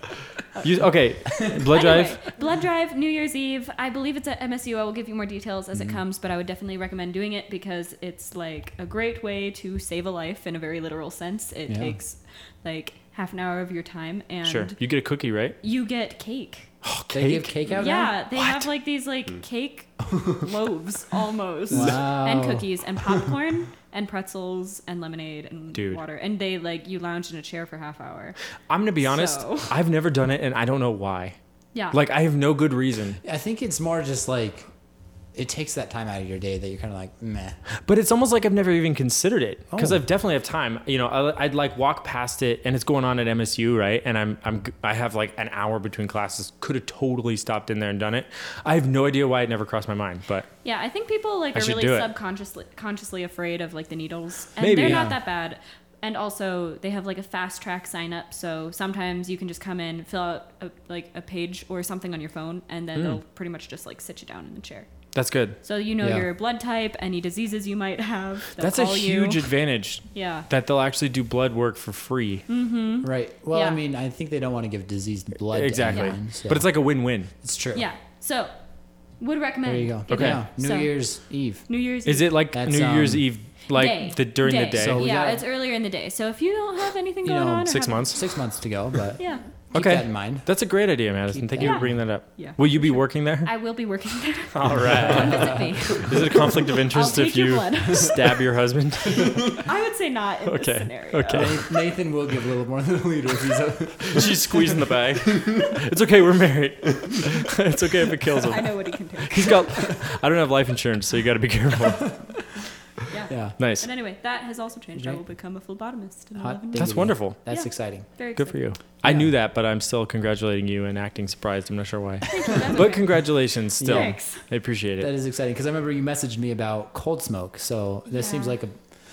You- okay, blood drive. Anyway, blood drive, New Year's Eve. I believe it's at MSU. I will give you more details as Mm-hmm. it comes, but I would definitely recommend doing it because it's like a great way to save a life in a very literal sense. It Yeah. takes like half an hour of your time, and Sure. You get a cookie, right? Oh, you get cake. Oh, They give cake out now? Yeah, they have like these like Hmm. cake loaves almost, Wow. and cookies and popcorn and pretzels and lemonade and Dude. water, and they like you lounge in a chair for half hour. I'm gonna be honest. So- Ah. I've never done it, and I don't know why. Yeah, Like, I have no good reason. I think it's more just like it takes that time out of your day that you're kind of like meh. But it's almost like I've never even considered it because Oh. I've definitely have time. You know, I, I'd like walk past it, and it's going on at MSU, right? And I'm I'm I have like an hour between classes. Could have totally stopped in there and done it. I have no idea why it never crossed my mind, but Yeah, I think people like I are should really do it. subconsciously consciously afraid of like the needles, and Maybe, they're yeah. not that bad. And also, they have like a fast track sign up, so sometimes you can just come in, fill out a, like a page or something on your phone, and Hmm. then they'll pretty much just like sit you down in the chair. that's good. So you know Yeah. your blood type, any diseases you might have. They'll That's a call you. huge advantage yeah. that they'll actually do blood work for free. Right. Well, I Hmm? Yeah. mean, I think they don't want to give diseased blood. exactly. To anyone, so. But it's like a win-win. it's true. Yeah. So, would recommend. There you go. Give Okay. it Yeah. a New So- Year's Eve. New Year's. Is Eve it like That's, New Year's um, Eve, like day. the during the day? So we yeah, gotta- it's earlier in the day. So if you don't have anything You going know, on, or Six have- months. Six months to go, but Yeah. keep Okay. that in mind. That's a great idea, Madison. Keep Thank that- you for Yeah. bringing that up. Yeah. Will you be working there? I will be working there. All right. Come visit me. Is it a conflict of interest I'll if take your you blood. stab your husband? I would say not in Okay, this scenario. okay. Nath- Nathan will give a little more than a liter if he's up. She's squeezing the bag. It's okay, we're married. It's okay if it kills I him. know what he can take. He's got. I don't have life insurance, so you got to be careful. Yeah. Yeah. Nice. But anyway, that has also changed. I Right. will become a phlebotomist in Hot 11 diggity. days. That's wonderful. That's Yeah. exciting. Very Good for you. I knew that, but I'm still congratulating you and acting surprised. I'm not sure why. That's But okay. congratulations, still. Thanks. I appreciate That it. is exciting because I remember you messaged me about cold smoke. So this Yeah. seems like a,